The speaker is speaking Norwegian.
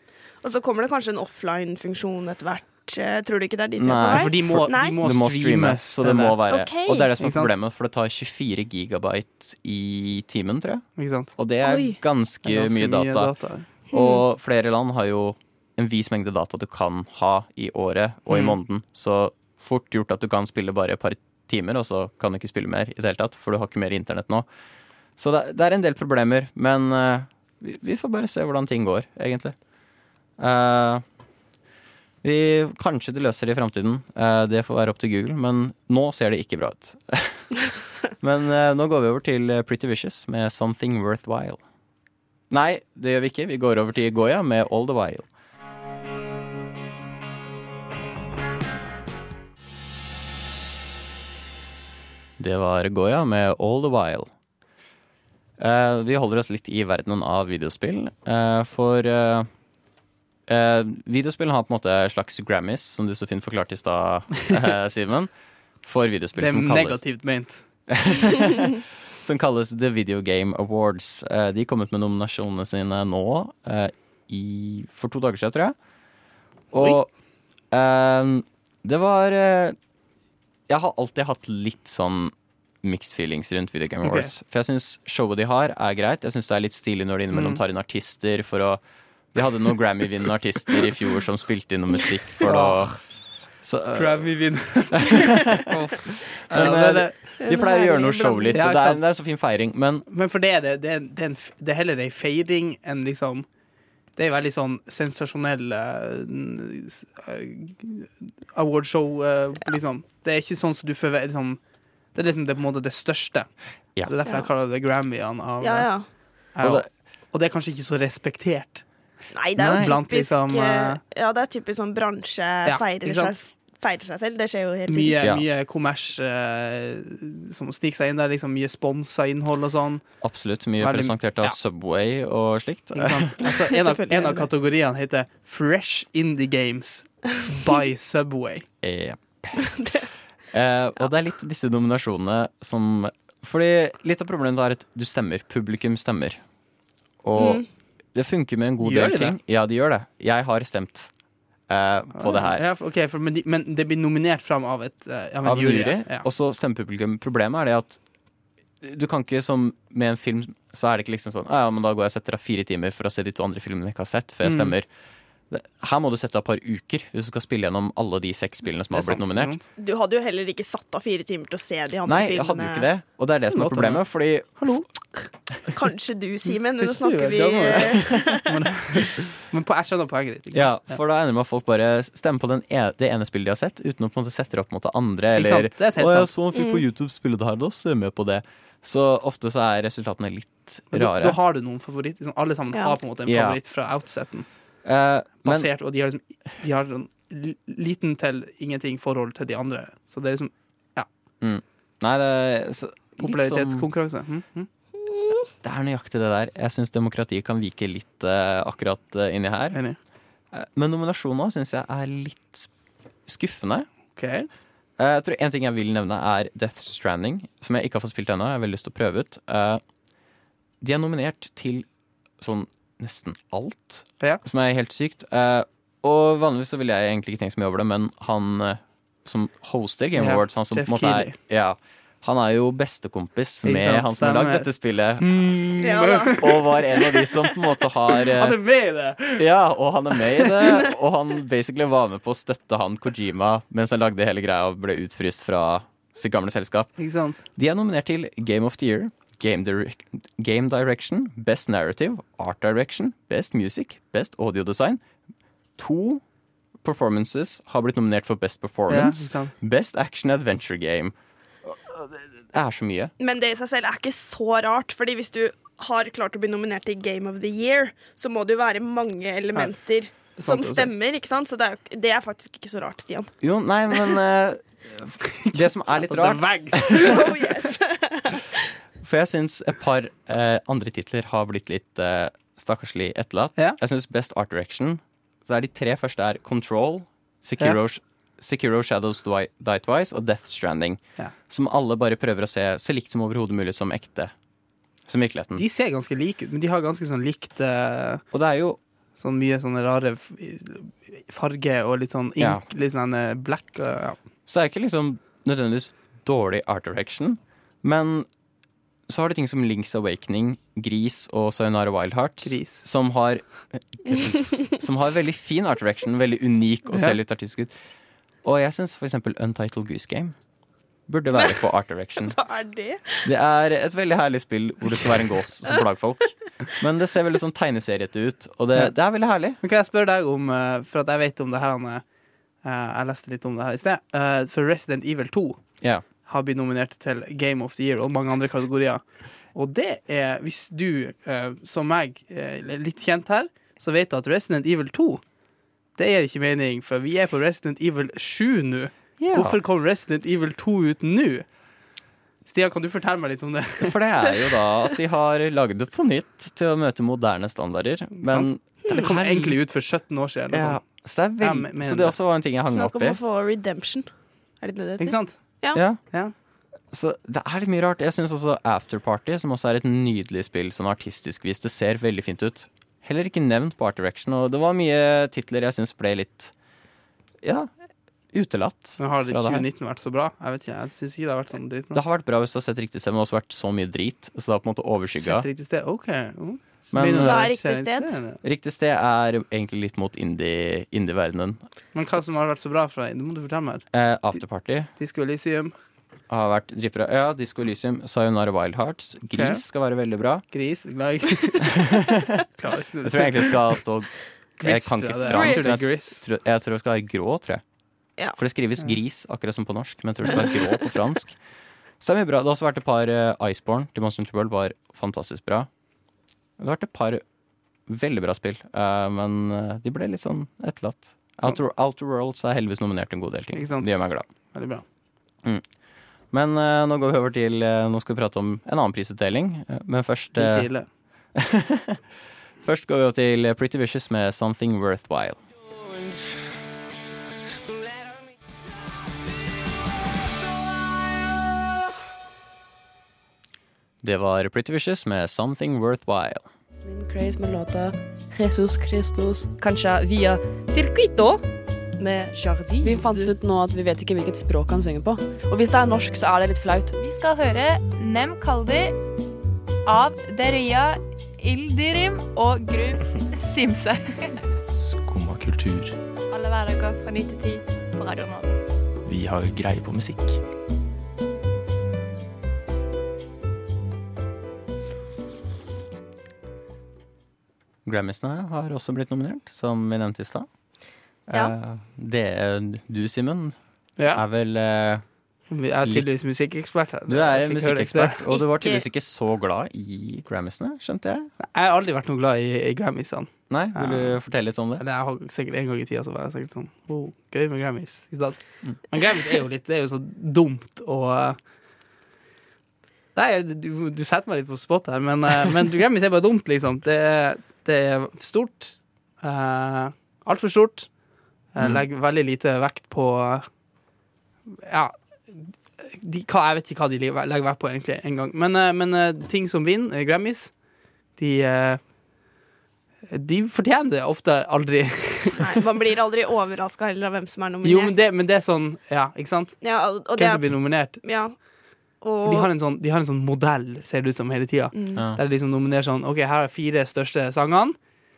Og så kommer det kanskje en offline-funksjon etter hvert. eh, Tror du ikke det er dit er Nei. For de må, Nei. de må, streames, så det må være okay. Og det er det som er problemet, for det tar 24 gigabyte i timen, tror jeg. Ikke sant? Og det er ganske, Det er ganske mye data. Og flere land har jo en vis mengde data du kan ha i året og i Mm. måneden. Så fort gjort at du kan spille bare et par timer, og så kan du ikke spille mer i det hele tatt, for du har ikke mer internett nå. Så det, det er en del problemer, men uh, vi, vi får bare se hvordan ting går, egentlig. Uh, vi, kanskje de løser det i framtiden. Uh, det får være opp til Google, men nå ser det ikke bra ut. men eh, nå går vi over til eh, Pretty Vicious med 'Something Worthwhile'. Nei, det gjør vi ikke. Vi går over til Goya med All The While. Det var Goya med All The While. Eh, vi holder oss litt i verdenen av videospill, eh, for eh, eh, videospill har på en måte slags Grammys, som du så fint forklarte i stad, eh, Simen, for videospill Det er negativt ment. som kalles The Video Game Awards. Eh, De kom ut med nominasjonene sine nå, eh, i, for to dager siden, tror jeg. Og det var Jeg har alltid hatt litt sånn mixed feelings rundt Video Game Awards. Awards. For jeg syns showet de har, er greit. Jeg syns det er litt stilig når de innimellom Mm. tar inn artister for å De hadde noen Grammy-vinnende artister i fjor som spilte inn noe musikk for å så, uh, Grammy-vinner. Men, eh, de pleier å gjøre noe show litt, og det er, det er så fin feiring. Men Men for det er det, det, er, det, er en, det er heller ei feiring enn liksom Det er veldig sånn sensasjonell eh, n- s- eh, awardshow, uh, liksom. Det er ikke sånn som du forventer liksom, Det er liksom det, på en måte det største. Ja. Det er derfor Ja. jeg kaller det Grammyene. Av, Ja, ja. eh, Og og, det- og det er kanskje ikke så respektert. Nei, det er jo typisk liksom, eh, eh, Ja, det er typisk sånn bransje feirer, seg, feirer seg selv. Det skjer jo hele. Mye, Ja. mye kommers eh, som sniker seg inn der. Liksom, mye sponsa innhold og sånn. Absolutt. Mye Veldig- presentert av ja. Subway og slikt. Altså, en, av, en av kategoriene heter Fresh Indie Games by Subway. Jep. Eh, og det er litt disse nominasjonene som Fordi litt av problemet er at du stemmer. Publikum stemmer. Og Mm. det funker med en god Gjør del de det? ting. Ja, de gjør det. Jeg har stemt. Eh, på det her. Ja, ok, for, men, de, men det blir nominert fram av, et, eh, av en Av jury. jury, Ja. og så stemmer publikum. Problemet er det at du kan ikke som med en film, så er det ikke liksom sånn «Ah, ja, men da går jeg og setter av fire timer for å se de to andre filmene jeg ikke har sett, før jeg Mm. stemmer. Det, her må du sette av et par uker hvis du skal spille gjennom alle de seks spillene som har er blitt nominert. Du hadde jo heller ikke satt av fire timer til å se de andre Nei, jeg hadde jo ikke det. Og det er det som er problemet, fordi Hallo? Kanskje du, Simen. Nå snakker vi Men, men på, jeg skjønner poenget ditt. Ja, for da ender det med at folk bare stemmer på den e det ene spillet de har sett, uten å på en måte sette det opp mot det andre. Eller? Det er Å, jeg så en fyr på YouTube spille det her, da ser jeg med på det. Så ofte så er resultatene litt rare. da har du noen favoritter. Liksom, alle sammen Ja. har på en måte en favoritt fra outseten. Basert, men og de har, liksom, de har sånn liten til ingenting forhold til de andre. Så det er liksom Nei, det er så, sånn, popularitetskonkurranse. Mm, mm. Det er nøyaktig det der. Jeg syns demokratiet kan vike litt uh, akkurat uh, inni her. Enig. Men nominasjonen syns jeg er litt skuffende. OK. Eh, jeg tror En ting jeg vil nevne, er Death Stranding, som jeg ikke har fått spilt ennå. Jeg har veldig lyst til å prøve ut. De er nominert til sånn nesten alt, Ja. som er helt sykt. Eh, og vanligvis så ville jeg egentlig ikke tenkt så mye over det, men han eh, som hoster Game Ja, Awards, han som Jeff på en måte er ja, Han er jo bestekompis med sant, han som har lagd dette spillet. Ja. Og var en av de som på en måte har eh, Han er med i det! Ja, og han er med i det. Og han basically var med på å støtte han Kojima mens han lagde hele greia og ble utfryst fra sitt gamle selskap. Ikke sant? De er nominert til Game of the Year, Game, Direc Game Direction, Best Narrative, Art Direction, Best Music, Best Audio Design. To performances har blitt nominert for Best Performance, Ja. Best Action Adventure Game. Det er så mye. Men det i seg selv er ikke så rart, fordi hvis du har klart å bli nominert til Game of the Year, så må det jo være mange elementer ja, som stemmer, ikke sant? Så det er, jo- det er faktisk ikke så rart, Stian. Jo, nei, men uh, Det som er litt rart. Oh, yes. For jeg syns et par eh, andre titler har blitt litt eh, stakkarslig etterlatt. Ja. Jeg syns Best Art Direction Så er de tre første er Control, Securo, ja. Securo Shadows Die Twice og Death Stranding. Ja. Som alle bare prøver å se så likt som overhodet mulig som ekte. Som virkeligheten. De ser ganske like ut, men de har ganske sånn likt eh, og det er jo Sånn mye sånne rare farge og litt sånn ink, litt sånn eh, black. og. Så er ikke liksom nødvendigvis dårlig art direction, men så har du ting som Links Awakening, Gris og Sayonara Wild Hearts. Gris. Som har Som har veldig fin art direction, veldig unik og ser litt artistisk ut. Og jeg syns eksempel Untitled Goose Game burde være på art direction. Hva er det? Det er et veldig herlig spill hvor det skal være en gås som plager folk. Men det ser veldig sånn tegneseriete ut, og det, det er veldig herlig. Men kan jeg spørre deg om, eh, for at jeg vet om det her Anne, eh, Jeg leste litt om det her i sted. eh, For Resident Evil 2 Ja. Har blitt nominert til Game of the Year og mange andre kategorier. Og det er, hvis du, eh, som meg, eh, er litt kjent her, så vet du at Resident Evil 2 det gir ikke mening, for vi er på Resident Evil 7 nå. Hvorfor kom Resident Evil 2 ut nå? Stian, kan du fortelle meg litt om det? For det er jo da at de har lagd det på nytt til å møte moderne standarder. Men Det kom egentlig ut for 17 år siden. ja, så, det er Ja, så det også var en ting jeg hang meg Snakk opp om å få redemption. Er det det det Ikke heter? sant? Ja. Ja. Så det er litt mye rart. Jeg syns også Afterparty, som også er et nydelig spill sånn artistisk vis, det ser veldig fint ut. Heller ikke nevnt på Art Direction, og det var mye titler jeg syns ble litt ja, utelatt. Men har det fra det 2019 vært så bra? Jeg vet ikke, jeg syns ikke det har vært sånn dritt Det har vært bra hvis du har sett riktig sted, men også vært så mye drit. Så det har på en måte overskygga. Sett riktig sted? OK. Mm. Men, eh, Hva er riktig sted? Riktig sted er egentlig litt mot indie- indie-verdenen. Men hva som har vært så bra fra Det må du fortelle meg. eh, Afterparty Disco Elysium, har vært dritbra. Ja, Disco Elysium, Sayonara Wild Hearts. Gris skal være veldig bra. Gris, glad Jeg tror jeg egentlig skal stå Jeg kan ikke fransk. Jeg tror. Jeg tror, det skal være grå, tror jeg. Ja. For det skrives gris, akkurat som på norsk, men jeg tror det skal være grå på fransk. Så det er mye bra. Det har også vært et par uh, Iceborne til Monster World var fantastisk bra. Det har vært et par veldig bra spill, eh, men eh, de ble litt sånn etterlatt. Outer, Outer Worlds er heldigvis nominert en god del ting. Det gjør meg glad. Veldig bra. Men uh, nå går vi over til uh, Nå skal vi prate om en annen prisutdeling. uh, men først. Først går vi over til Pretty Vicious med Something Worthwhile. Det var Pretty Vicious med Something Worthwhile. Craze med låta Jesus Christus. Kanskje via Circuito med Jardin. Vi fant ut nå at vi vet ikke hvilket språk han synger på. Og hvis det er norsk, så er det litt flaut. Vi skal høre Nem Kaldi av Deria Ildirim og Gru Simse. Skumma kultur. Alle hverdager fra 9 til 10 på Radio Nova. Vi har greie på musikk. Grammisene har også blitt nominert, som vi nevnte i stad. Ja. Eh, det du, Simen, Ja. er vel eh, Jeg er tydeligvis musikkekspert. Du er musikkekspert, og du var tydeligvis ikke så glad i Grammisene, skjønte jeg? Jeg har aldri vært noe glad i, i Grammysene. Nei, vil du fortelle litt om det? Jeg har sikkert en gang i tida så var jeg sikkert sånn oh, Gøy med Grammys. Mm. Men Grammys er jo litt Det er jo så dumt og uh, Nei, du, du setter meg litt på spot her, men, uh, men Grammys er bare dumt, liksom. Det, er- det er stort. Uh, Altfor stort. Uh, Mm. Legger veldig lite vekt på Ja de, hva, Jeg vet ikke hva de legger vekt på egentlig engang. Men, uh, men ting som vinner Grammys, de de fortjener det ofte aldri. Nei, man blir aldri overraska heller av hvem som er nominert. Jo, men det, men det er sånn Ja, ikke sant? ja, og og det Hvem som blir nominert. ja. For de har en sånn, de har en sånn modell, ser det ut som, hele tida. mm. Ja. Der de liksom nominerer sånn OK, her er fire største sangene.